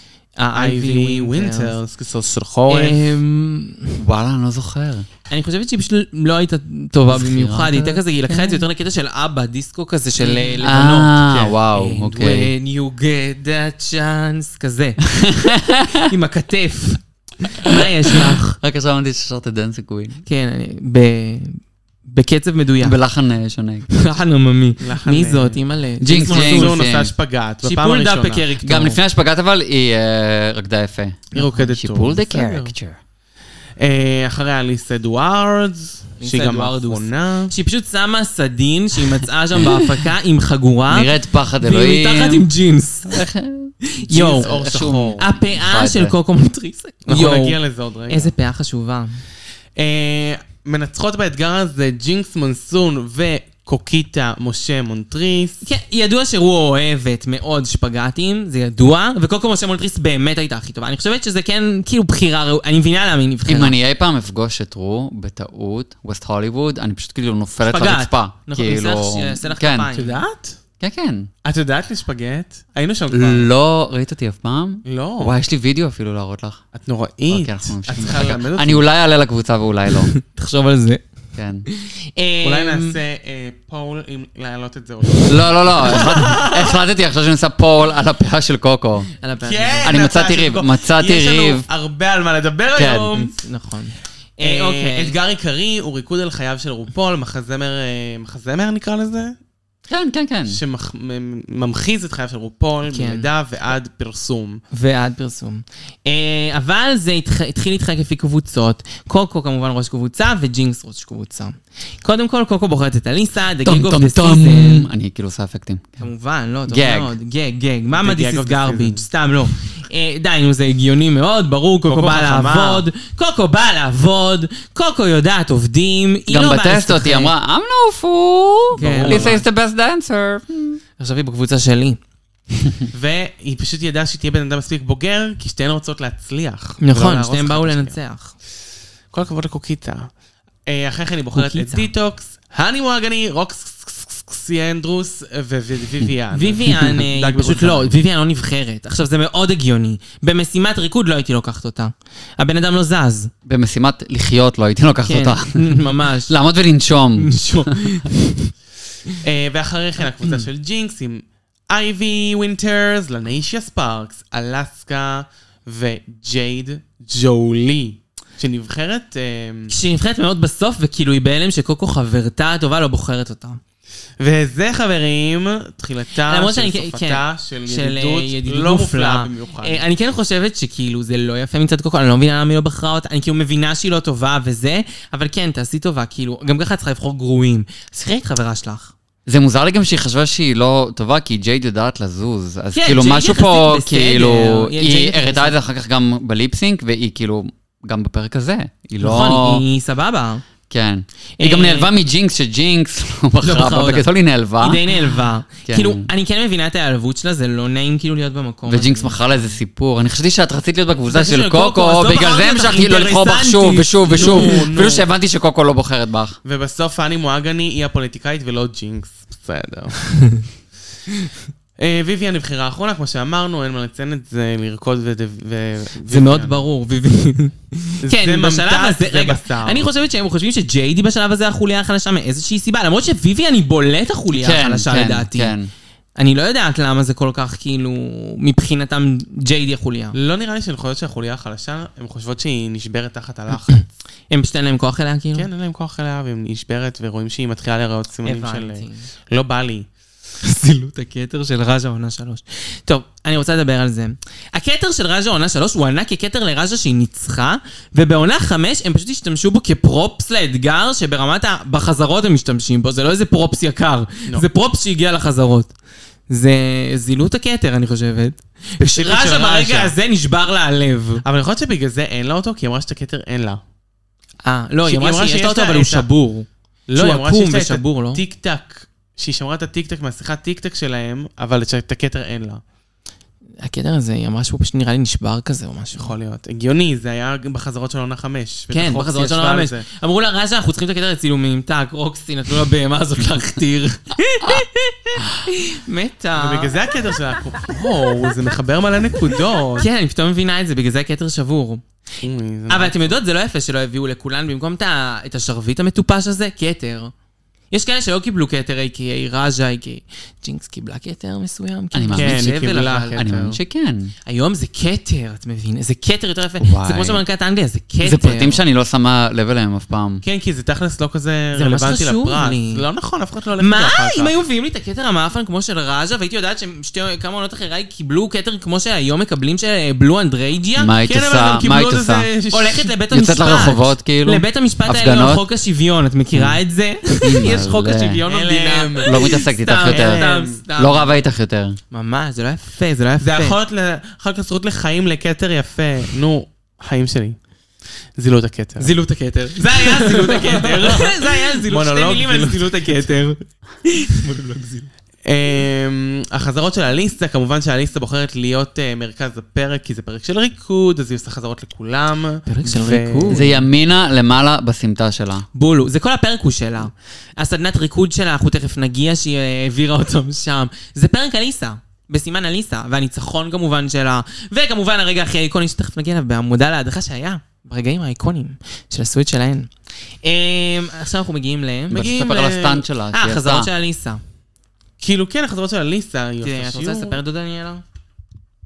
ה-IV אייבי ווינטר. ווינטרס, כסוס של חורף. אה, וואלה, אני לא זוכר. אמ, אני חושבת שהיא פשוט לא הייתה טובה זכירה. במיוחד, היא הייתה כזה, היא לקחה את זה יותר לקטע של אבא, דיסקו כזה של כן. אה, לבנות. אה, כן. וואו, And אוקיי. when you get that chance, כזה. עם הכתף. מה יש לך? רק עכשיו אמרתי ששרת את דנסי קווין. כן, אני- ב- בקצב מדויק. בלחן אה, שונה. לחן עממי. לחן, מי אה, זאת? אימא'לה. ג'ינקס, ג'ינקס. הוא כן. נוסע שפגאט, בפעם שיפול הראשונה. דאפק קריקטור. גם לפני השפגת אבל, היא אה, רקדה יפה. היא רוקדת טוב. She pulled the בסדר. character. אה, אחריה ליס אדוארדס, ליס שהיא גם אדוארדוס. האחרונה. שהיא פשוט שמה סדין שהיא מצאה שם בהפקה עם חגורה. נראית פחד והיא אלוהים. מתחת עם ג'ינס. יואו, ג'ינס אור רשום. שחור. הפאה אחד. של קוקו מטריסה. אנחנו יואו, נגיע לזה עוד רגע. איזה פאה חשובה. אה, מנצחות באתגר הזה ג'ינקס מונסון וקוקיטה משה מונטריס. כן, ידוע שרוע אוהבת מאוד שפגטים, זה ידוע, וקוקו משה מולטריס באמת הייתה הכי טובה. אני חושבת שזה כן, כאילו, בחירה ראויה, אני מבינה למה היא אם נבחרה. אני אי פעם אפגוש את רו, בטעות, ווסט הוליווד, אני פשוט כאילו נופלת שפגאט. לרצפה. נכון, כאילו- אני אה, אעשה לך- אעשה לך כן, כפיים. את יודעת? אה. כן, כן. את יודעת לשפגט? היינו שם כבר. לא ראית אותי אף פעם? נכון. לא. וואי, יש לי וידאו אפילו להראות לך. את נוראית. אוקיי, אנחנו את ממשיכים צריכה ללמד אותי. אני אולי אעלה לקבוצה ואולי לא. תחשוב על זה. כן. אולי אמ, נעשה אה, פול אם להעלות את זה עוד. לא, לא, לא, החלט- החלטתי עכשיו שאני עושה פול על הפאה של קוקו. על הפאה. אני הצעה מצאתי של ריב, כל- מצאתי יש לנו ריב. הרבה על מה לדבר כן. היום. נכון. אה, אה, אוקיי. אתגר עיקרי הוא ריקוד על חייו של רופול, מחזמר, אה, מחזמר נקרא לזה? כן, כן, כן. שממחיז את חייו של רופול, כן. מלידה ועד פרסום. ועד פרסום. אה, אבל זה התח- התחיל להתחלק לפי קבוצות. קוקו כמובן ראש קבוצה, וג'ינקס ראש קבוצה. קודם כל, קוקו בוחרת את אליסה, The טום Gig of טום the טום. Season. אני כאילו עושה אפקטים. כמובן, לא, טוב גג. מאוד. גג, גג. מאמה The gag דיס of איז the גארביג', season. סתם לא. אה, די, נו, זה הגיוני מאוד, ברור, קוקו קוקו בא חכמה. לעבוד, קוקו בא לעבוד, קוקו יודעת עובדים, היא גם לא באה בטסטות היא לשחק. אמרה, I'm no fool. כן, Lisa אבל- is the best dancer. עכשיו היא בקבוצה שלי. והיא פשוט ידעה שהיא תהיה בן אדם מספיק בוגר, כי שתיהן רוצות להצליח. ולא נכון, לא להרוס שתיהם אחת באו את השנייה. לנצח. כל הכבוד לקוקיטה. אה, אחרי כן היא בוחרת את קוקיטה. דיטוקס, האני מואגני, רוקסי אנדרוס וויביאן. ויויאן אה, דג היא פשוט בראשם. לא, ויויאן לא נבחרת. עכשיו, זה מאוד הגיוני. במשימת ריקוד לא הייתי לוקחת אותה. הבן אדם לא זז. במשימת לחיות לא הייתי לוקחת כן, אותה. ממש. לא, לעמוד ולנשום. אה, ואחרי כן הקבוצה של ג'ינקס עם אייבי ווינטרס, לניישיה ספארקס, אלסקה וג'ייד ג'ולי, שנבחרת, אה, כשהיא נבחרת מאוד בסוף, וכאילו היא בהלם שקוקו חברתה הטובה לא בוחרת אותה. וזה חברים, תחילתה למרות של שאני- סופתה של של אה, ידידות לא מופלאה במיוחד. אה, אני כן חושבת שכאילו זה לא יפה מצד קוקו, אני לא מבינה למה היא לא בחרה אותה, אני כאילו מבינה שהיא לא טובה וזה, אבל כן, תעשי טובה, כאילו, גם ככה את צריכה לבחור גרועים. אז תחי את חברה שלך. זה מוזר לי גם שהיא חשבה שהיא לא טובה, כי ג'ייד יודעת לזוז. אז כן, כאילו ג'ייד משהו יחסית פה, בסדר. כאילו, היא- היא ג'ייד הראתה יחסית- את זה אחר כך גם בליפסינק, והיא כאילו, גם בפרק הזה. היא לא... נכון, היא סבבה. כן. היא גם אה, נעלבה מג'ינקס, שג'ינקס לא בחרה בחרה בה, אותה. בגדול היא נעלבה, היא די נעלבה. אה? כן. כאילו, אני כן מבינה את ההיעלבות שלה, זה לא נעים כאילו להיות במקום. הזה. וג'ינקס מכרה לה איזה סיפור. אני חשבתי שאת רצית להיות בקבוצה בקבוצה של של קוקו, קוקו, אז לא בגלל בחרתי זה אותך, המשכתי לא לבחור בך אינטרסנטית. שוב ושוב ושוב, נו, אפילו נו. שהבנתי שקוקו לא בוחרת בך. ובסוף פאני מואגני היא הפוליטיקאית ולא ג'ינקס. בסדר. אה, ויויאן נבחרה האחרונה, כמו שאמרנו, אין מה לציין את זה, לרקוד ו... ו- זה מאוד ויויאן. ברור, ביבי. כן, בשלב ממתק, הזה, זה רגע, בשר. אני חושבת שהם חושבים שג'יידי בשלב הזה החוליה החלשה מאיזושהי סיבה, למרות שוויבי אני בולט החוליה כן, החלשה כן, לדעתי. כן. אני לא יודעת למה זה כל כך כאילו, מבחינתם ג'יידי החוליה. לא נראה לי שהן חושבות שהחוליה החלשה, הן חושבות שהיא נשברת תחת הלחץ. הם פשוט אין להם כוח אליה כאילו? כן, אין להם כוח אליה, והיא נשברת, ורואים שהיא מתחילה להיראות סימנים של... הבנתי. אה, לא בא לי. זילות הכתר של רג'ה עונה 3. טוב, אני רוצה לדבר על זה. הכתר של רג'ה עונה 3 הוא ענק ככתר לרג'ה שהיא ניצחה, ובעונה 5 הם פשוט השתמשו בו כפרופס לאתגר, שברמת ה... בחזרות הם משתמשים בו, זה לא איזה פרופס יקר, לא. זה פרופס שהגיע לחזרות. זה זילות הכתר, אני חושבת. של רג'ה רג'ה. ברגע הזה נשבר לה הלב. אבל יכול להיות שבגלל זה אין לה אותו, כי היא אמרה שאת הכתר אין לה. אה, לא, היא שהיא אמרה אמרה שיש שיש לה אותו, לה אבל הוא את ה- שבור. לא, שהוא היא אמרה עקום שיש לה את ושבור, לא? הטיק טק, שהיא שמרה את הטיק טק מהשיחת טיק טק שלהם, אבל את הכתר אין לה. הכתר הזה, היא אמרה שהוא פשוט נראה לי נשבר כזה או משהו. יכול להיות. הגיוני, זה היה גם בחזרות של עונה חמש. כן, בטח בחזרות רוקסי שלנו ישבה על ממש. זה. אמרו לה, רז'ה, אנחנו צריכים את הקטע לצילומים. טאק, רוקסי, נתנו לבהמה הזאת להכתיר. מתה. ובגלל זה הכתר שלה, וואו, זה מחבר מלא נקודות. כן, אני פתאום מבינה את זה, בגלל זה הכתר שבור. אוי, זה נכון. אבל אתם יודעות, זה לא יפה שלא הביאו לכולן במקום את ה- את השרביט המטופש הזה, כתר. יש כאלה שלא קיבלו כתר A.K.A. רג'ה A.K.A. ג'ינקס קיבלה כתר מסוים? אני מאמין כן, שהיא אבל קיבלה אבל- כתר. אני מאמין שכן. היום זה כתר, את מבין? זה כתר יותר יפה. וואי. זה כמו שבמלכת אנגליה, זה כתר. זה פרטים שאני לא שמה לב אליהם אף פעם. כן, כי זה תכלס לא כזה זה ממש רלוונטי חשוב לפרס. לי. לא נכון, אף אחד לא הולך מה? אחר כך. אם היו מביאים לי את הכתר המאפן כמו של רג'ה, והייתי יודעת שכמה עונות אחריי קיבלו כתר כמו שהיום מקבלים של אה, בלו אנדרייג'יה? מה היית כן, אבל עושה? הם קיבלו מה היית עוד עושה? איזה- הולכת לבית המשפט. יוצאת לרחובות כאילו? לבית המשפט העליון, הפגנות? חוק השוויון, את מכירה את Mm. זה? יש חוק מלא. השוויון אין במדינה. להם. לא מתעסקת איתך סתם, יותר. סתם, סתם. לא רבה איתך יותר. ממש, זה לא יפה, זה לא יפה. זה יכול להיות ל- אחר כך זכות לחיים לכתר יפה. נו, חיים שלי. זילו את הכתר. זילות הכתר. זה היה זילות הכתר. זה היה זילות, שתי מונולוג מילים על זילות. זילות הכתר. אמ, החזרות של אליסה, כמובן שאליסה בוחרת להיות אה, מרכז הפרק, כי זה פרק של ריקוד, אז היא עושה חזרות לכולם. פרק של ו- ריקוד. זה ימינה למעלה בסמטה שלה. בולו, זה כל הפרק הוא שלה. הסדנת ריקוד שלה, אנחנו תכף נגיע שהיא אה, העבירה אותו משם. זה פרק אליסה, בסימן אליסה, והניצחון כמובן שלה, וכמובן הרגע הכי איקוני שתכף נגיע אליו, בעמודה להדחה שהיה, ברגעים האיקונים של הסוויט שלהן. אה, עכשיו אנחנו מגיעים ל... מגיעים תספר ל- על הסטנט שלה, אה, שהיא חזרות של עשתה. אליסה. כאילו, כן, החזרות של אליסה, היא תראה, כן, את עושה רוצה שיעור. לספר דודה דניאלה?